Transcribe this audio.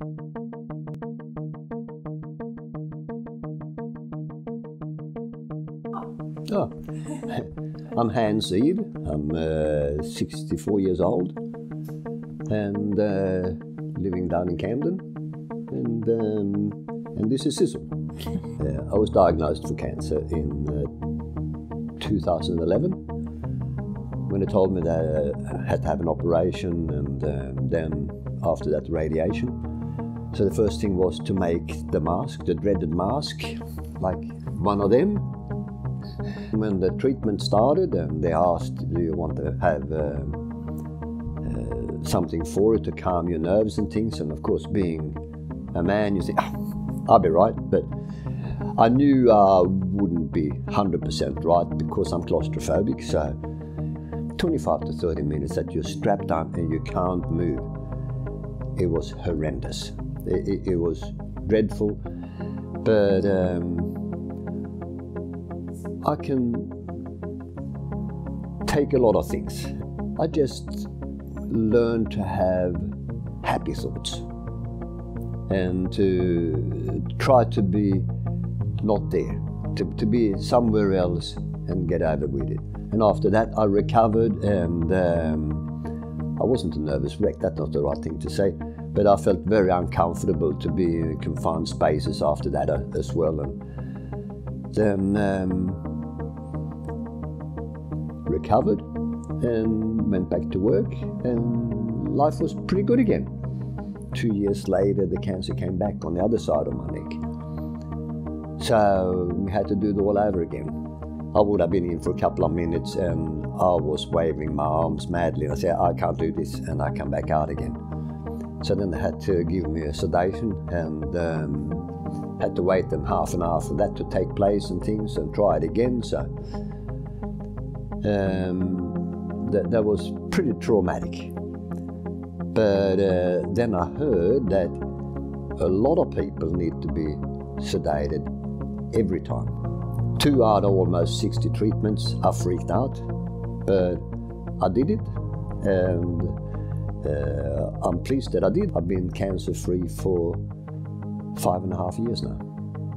I'm Hans Ede. I'm uh, 64 years old and uh, living down in Camden. And, um, and this is Sizzle. Uh, I was diagnosed for cancer in uh, 2011 when they told me that I had to have an operation and um, then after that radiation. So the first thing was to make the mask, the dreaded mask, like one of them when the treatment started, and they asked, "Do you want to have uh, uh, something for it to calm your nerves and things?" And of course, being a man, you say, oh, "I'll be right," but I knew I wouldn't be 100% right because I'm claustrophobic. So 25 to 30 minutes that you're strapped down and you can't move. It was horrendous. It, it, it was dreadful, but. Um, I can take a lot of things. I just learn to have happy thoughts and to try to be not there, to, to be somewhere else and get over with it. And after that, I recovered and um, I wasn't a nervous wreck, that's not the right thing to say, but I felt very uncomfortable to be in confined spaces after that uh, as well. And then um, recovered and went back to work, and life was pretty good again. Two years later, the cancer came back on the other side of my neck. So we had to do it all over again. I would have been in for a couple of minutes and I was waving my arms madly. I said, I can't do this, and I come back out again. So then they had to give me a sedation and um, had to wait them half an hour for that to take place and things and try it again. So um, that, that was pretty traumatic. But uh, then I heard that a lot of people need to be sedated every time. Two out of almost 60 treatments, I freaked out, but I did it, and uh, I'm pleased that I did. I've been cancer free for five and a half years now.